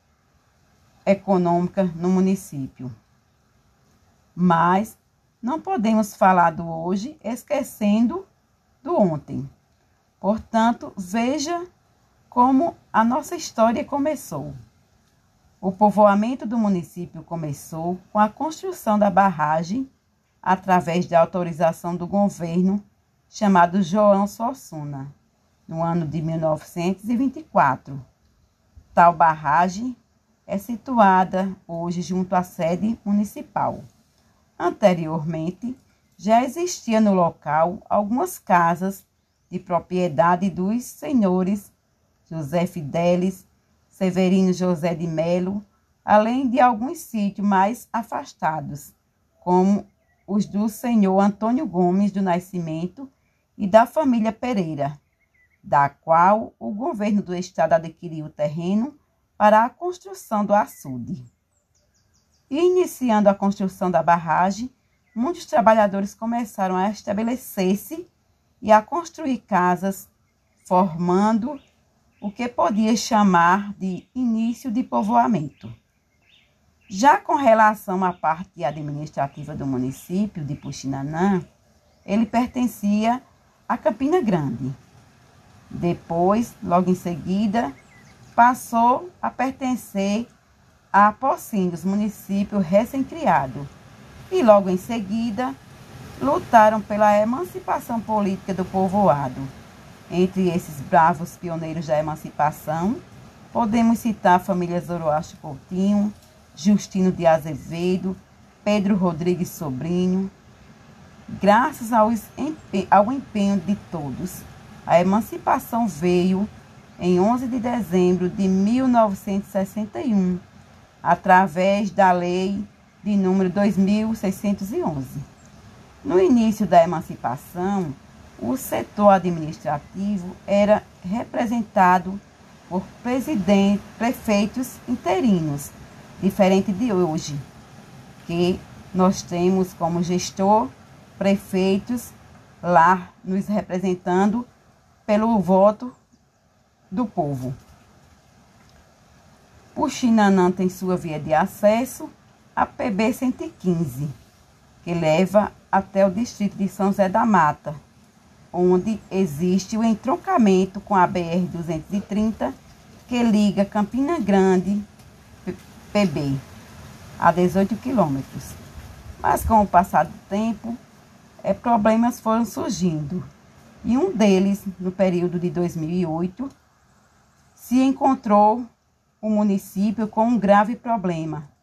econômica no município. Mas não podemos falar do hoje esquecendo do ontem. Portanto, veja como a nossa história começou. O povoamento do município começou com a construção da barragem através da autorização do governo chamado João Sossuna, no ano de 1924. Tal barragem é situada hoje junto à sede municipal. Anteriormente, já existia no local algumas casas de propriedade dos senhores José Fidelis, Severino José de Melo, além de alguns sítios mais afastados, como os do senhor Antônio Gomes do Nascimento e da família Pereira, da qual o governo do estado adquiriu o terreno para a construção do açude. Iniciando a construção da barragem, muitos trabalhadores começaram a estabelecer-se e a construir casas, formando o que podia chamar de início de povoamento. Já com relação à parte administrativa do município de Puxinanã, ele pertencia a Campina Grande. Depois, logo em seguida, passou a pertencer a Pocinhos, município recém-criado, e logo em seguida lutaram pela emancipação política do povoado. Entre esses bravos pioneiros da emancipação, podemos citar a família Zoroastro Coutinho, Justino de Azevedo, Pedro Rodrigues Sobrinho. Graças ao empenho de todos, a emancipação veio em 11 de dezembro de 1961 através da lei de número 2611. No início da emancipação, o setor administrativo era representado por prefeitos interinos, diferente de hoje, que nós temos como gestor prefeitos lá nos representando pelo voto do povo. O Xinanã tem sua via de acesso, a PB 115, que leva até o distrito de São José da Mata, onde existe o entroncamento com a BR 230, que liga Campina Grande PB a 18 quilômetros. Mas com o passar do tempo, é, problemas foram surgindo. E um deles, no período de 2008, se encontrou o município com um grave problema,